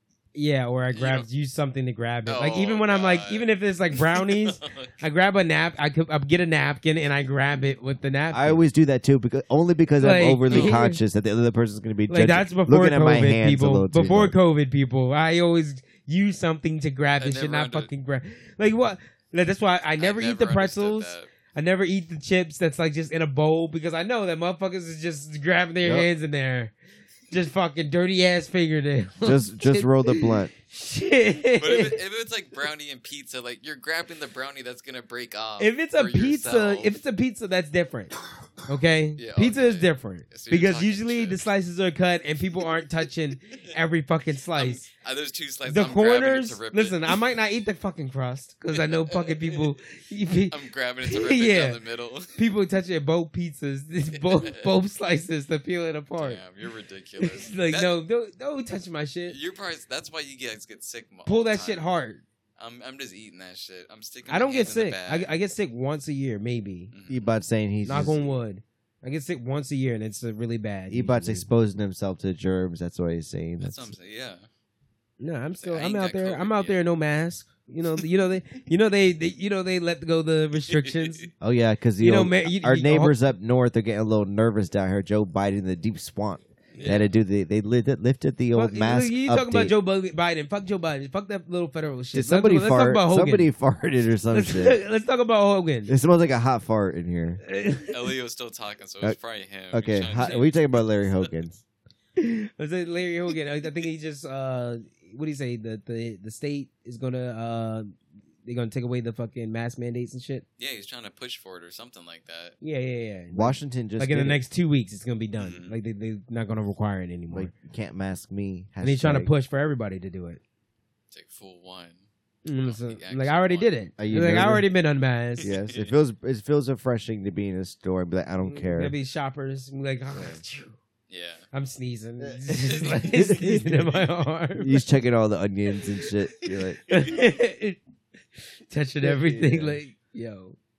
Yeah, or I You grabbed use something to grab it. like Oh, even when I'm like, God. even if it's like brownies, I grab a nap. I, could, I get a napkin and I grab it with the napkin. I always do that too, because only because Like, I'm overly yeah. conscious that the other person's going to be like judging, that's before looking at my COVID hands a people. little too Before much. COVID people, I always use something to grab I it. Should not never under- fucking grab. Like what? Like, that's why I never, eat the understood pretzels. that. I never eat the chips that's like just in a bowl because I know that motherfuckers is just grabbing their Yup. hands in there, just fucking dirty ass fingernails. just just roll the blunt. shit. But if, it, if it's like brownie and pizza, like you're grabbing the brownie that's gonna break off. If it's a uh, for pizza, yourself. if it's a pizza, that's different. Okay, Yeah, pizza is okay. different So you're because talking usually the chips. slices are cut and people aren't touching every fucking slice. Uh, there's two slices. the I'm grabbing it corners. to rip it. Listen, I might not eat the fucking crust because I know fucking people. you be- I'm grabbing it to rip it Yeah. down the middle. People touching both pizzas, both both slices to peel it apart. Damn, you're ridiculous. It's like That- no, don't don't touch my shit. You're probably that's why you guys get sick. mo- all Pull the that shit time. hard. I'm I'm just eating that shit. I'm sticking. I my don't get hand in the sick. I, bag. I get sick once a year, maybe. Mhm. Ebot's saying he's Knock just, on wood. I get sick once a year, and it's uh, really bad. Ebot's usually. exposing himself to germs. That's what he's saying. That's That's, what I'm saying. Yeah. No, I'm still. I I'm ain't out got there. I'm COVID out there. yet. No mask. You know. You know they. You know they. they you know they let go the restrictions. oh yeah, because you know, man, you, our you- neighbors up north are getting a little nervous down here. Joe Biden, in the deep swamp. They had to do the they li- lifted the oh, old fuck, mask You, you update. talking about Joe Bu- Biden? Fuck Joe Biden. Fuck that little federal shit. Did Let's- somebody let's, fart? talk about Somebody Hogan. farted or some let's, shit. let's talk about Hogan. It smells like a hot fart in here. Elio's still talking, so it's probably him. He's Uh, Okay, trying to hot, change we talking about Larry Hogan. Was it Larry Hogan? I I think he just. Uh, what do you say? The the the state is gonna. Uh, they're gonna take away the fucking mask mandates and shit. Yeah, he's trying to push for it or something like that. Yeah, yeah, yeah. Washington just like in the did it. next two weeks, it's gonna be done. Mhm. Like they they're not gonna require it anymore. like can't mask me. and he's trying to Hashtag. push for everybody to do it. It's like full one. Mm, so, think I like I actually already want did it. Are you like I nervous? already been unmasked. Yes, it feels it feels refreshing to be in a store and be like, I Mm, don't care. There'll be shoppers like Yeah. I'm sneezing. sneezing in my arm. Uh, He's checking all the onions and shit. You're like, Touching everything Yeah. like yo.